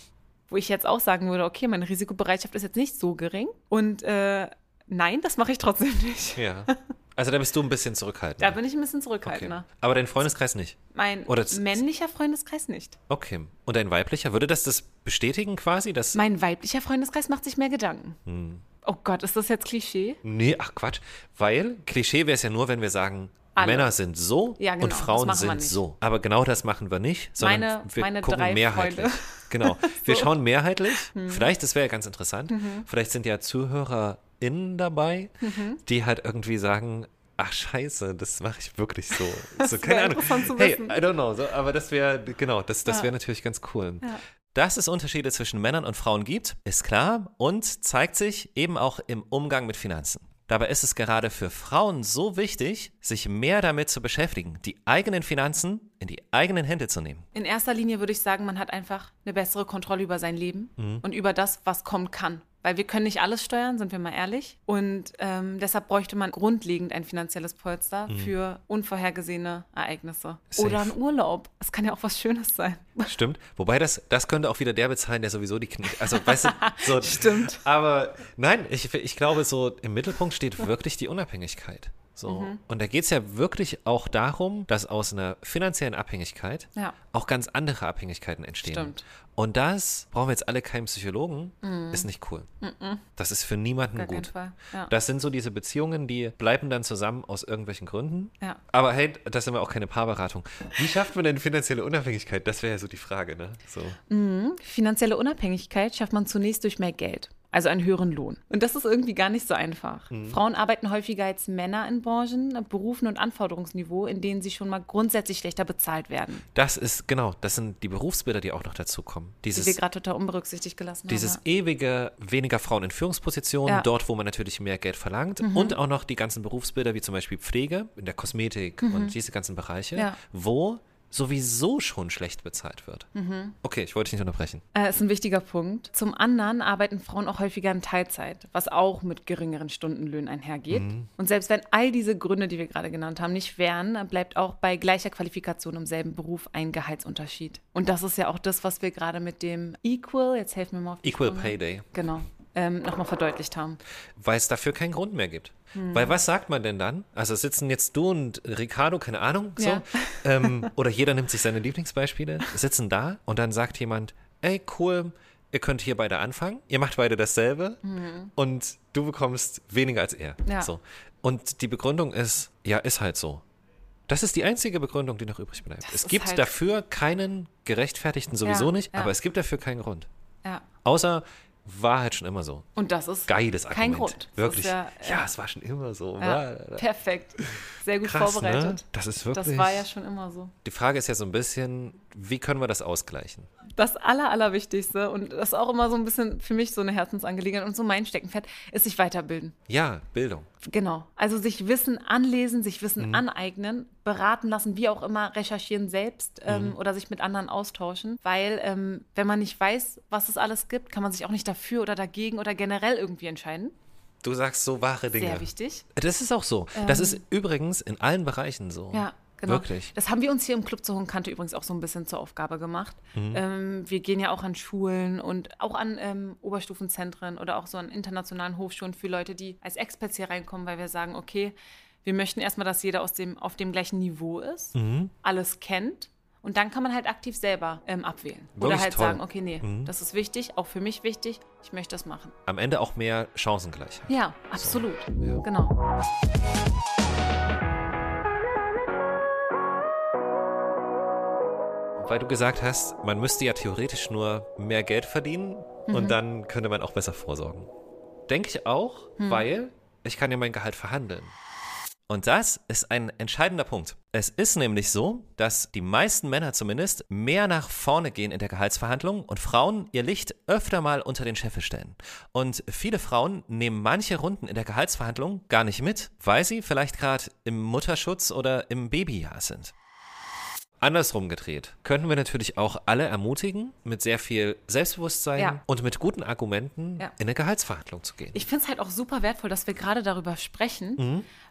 Wo ich jetzt auch sagen würde, okay, meine Risikobereitschaft ist jetzt nicht so gering. Und äh, nein, das mache ich trotzdem nicht. ja. Also da bist du ein bisschen zurückhaltend. Da bin ich ein bisschen okay. zurückhaltender. Aber dein Freundeskreis nicht. Mein männlicher Freundeskreis nicht. Okay. Und dein weiblicher, würde das das bestätigen quasi? Dass, Mein weiblicher Freundeskreis macht sich mehr Gedanken. Hm. Oh Gott, ist das jetzt Klischee? nee, ach Quatsch. Weil Klischee wäre es ja nur, wenn wir sagen, Alle. Männer sind so Ja, genau, und Frauen wir sind so. Aber genau das machen wir nicht, sondern Meine- wir meine gucken mehrheitlich. Freunde. Genau. Wir So. schauen mehrheitlich. Hm. Vielleicht, das wäre ja ganz interessant, Mhm. vielleicht sind ja ZuhörerInnen dabei, die halt irgendwie sagen, ach scheiße, das mache ich wirklich so. so keine Ahnung. hey. I don't know. So, aber das wäre, genau, das, das Ja. wäre natürlich ganz cool. Ja. Dass es Unterschiede zwischen Männern und Frauen gibt, ist klar und zeigt sich eben auch im Umgang mit Finanzen. Dabei ist es gerade für Frauen so wichtig, sich mehr damit zu beschäftigen, die eigenen Finanzen in die eigenen Hände zu nehmen. In erster Linie würde ich sagen, man hat einfach eine bessere Kontrolle über sein Leben und über das, was kommen kann. Weil wir können nicht alles steuern, sind wir mal ehrlich. Und ähm, deshalb bräuchte man grundlegend ein finanzielles Polster für unvorhergesehene Ereignisse. Safe. Oder einen Urlaub. Es kann ja auch was Schönes sein. Stimmt. Wobei das, das könnte auch wieder der bezahlen, der sowieso die Knie. Also, weißt du, so. Stimmt. Aber nein, ich, ich glaube, so im Mittelpunkt steht wirklich die Unabhängigkeit. So. Mhm. Und da geht es ja wirklich auch darum, dass aus einer finanziellen Abhängigkeit Ja. Auch ganz andere Abhängigkeiten entstehen. Stimmt. Und das brauchen wir jetzt alle keinen Psychologen, ist nicht cool. Das ist für niemanden Mhm. Gar gut. Ja. Das sind so diese Beziehungen, die bleiben dann zusammen aus irgendwelchen Gründen. Ja. Aber hey, das sind wir auch keine Paarberatung. Wie schafft man denn finanzielle Unabhängigkeit? Das wäre ja so die Frage, ne? So. Finanzielle Unabhängigkeit schafft man zunächst durch mehr Geld, also einen höheren Lohn. Und das ist irgendwie gar nicht so einfach. Frauen arbeiten häufiger als Männer in Branchen, Berufen und Anforderungsniveau, in denen sie schon mal grundsätzlich schlechter bezahlt werden, Das ist, genau, das sind die Berufsbilder, die auch noch dazukommen. die wir Dieses, gerade total unberücksichtigt gelassen dieses haben. ewige, weniger Frauen in Führungspositionen, Ja. Mhm. dort, wo man natürlich mehr Geld verlangt. Und auch noch die ganzen Berufsbilder, wie zum Beispiel Pflege, in der Kosmetik und diese ganzen Bereiche, Mhm. Ja. wo sowieso schon schlecht bezahlt wird. Mhm. Okay, ich wollte dich nicht unterbrechen. Äh, ist ein wichtiger Punkt. Zum anderen arbeiten Frauen auch häufiger in Teilzeit, was auch mit geringeren Stundenlöhnen einhergeht. Und selbst wenn all diese Gründe, die wir gerade genannt haben, nicht wären, bleibt auch bei gleicher Qualifikation im selben Beruf ein Gehaltsunterschied. Und das ist ja auch das, was wir gerade mit dem Equal, jetzt helfen wir mal auf die Equal Sprünge. Pay Day. Genau, ähm, nochmal verdeutlicht haben. weil es dafür keinen Grund mehr gibt. Hm. Weil was sagt man denn dann? Also sitzen jetzt du und Ricardo, keine Ahnung, so, Ja. ähm, oder jeder nimmt sich seine Lieblingsbeispiele, sitzen da und dann sagt jemand, ey, cool, ihr könnt hier beide anfangen, ihr macht beide dasselbe und du bekommst weniger als er. Ja. So. Und die Begründung ist, ja, ist halt so. Das ist die einzige Begründung, die noch übrig bleibt. Das es gibt halt- dafür keinen gerechtfertigten sowieso Ja, nicht, ja. aber es gibt dafür keinen Grund. Außer war halt schon immer so. Und das ist Geiles Argument. kein Grund. Das Wirklich. Ja, ja, es war schon immer so. ja, perfekt. Sehr gut Krass, vorbereitet. ne? Das ist wirklich. Das war ja schon immer so. die Frage ist ja so ein bisschen, wie können wir das ausgleichen? Das Aller, Allerwichtigste und das ist auch immer so ein bisschen für mich so eine Herzensangelegenheit und so mein Steckenpferd, ist sich weiterbilden. Ja, Bildung. Genau. Also sich Wissen anlesen, sich Mhm. Wissen aneignen, beraten lassen, wie auch immer, recherchieren selbst ähm, Mhm. oder sich mit anderen austauschen. Weil ähm, wenn man nicht weiß, was es alles gibt, kann man sich auch nicht dafür oder dagegen oder generell irgendwie entscheiden. Du sagst so wahre Dinge. Sehr wichtig. Das ist auch so. das ist übrigens in allen Bereichen so. Ja, genau. Wirklich. Das haben wir uns hier im Club zur Hohenkante übrigens auch so ein bisschen zur Aufgabe gemacht. Ähm, wir gehen ja auch an Schulen und auch an ähm, Oberstufenzentren oder auch so an internationalen Hochschulen für Leute, die als Experts hier reinkommen, weil wir sagen, okay, wir möchten erstmal, dass jeder aus dem, auf dem gleichen Niveau ist, Mhm. alles kennt. Und dann kann man halt aktiv selber ähm, abwählen. Oder Wirklich halt toll. Mhm. sagen, okay, nee, das ist wichtig, auch für mich wichtig, ich möchte das machen. Am Ende auch mehr Chancengleichheit. Ja, absolut. Ja. Genau. Weil du gesagt hast, man müsste ja theoretisch nur mehr Geld verdienen und dann könnte man auch besser vorsorgen. Denke ich auch, weil ich kann ja mein Gehalt verhandeln. Und das ist ein entscheidender Punkt. Es ist nämlich so, dass die meisten Männer zumindest mehr nach vorne gehen in der Gehaltsverhandlung und Frauen ihr Licht öfter mal unter den Scheffel stellen. Und viele Frauen nehmen manche Runden in der Gehaltsverhandlung gar nicht mit, weil sie vielleicht gerade im Mutterschutz oder im Babyjahr sind. Andersrum gedreht, könnten wir natürlich auch alle ermutigen, mit sehr viel Selbstbewusstsein Ja. und mit guten Argumenten Ja. in eine Gehaltsverhandlung zu gehen. Ich finde es halt auch super wertvoll, dass wir gerade darüber sprechen, Mhm.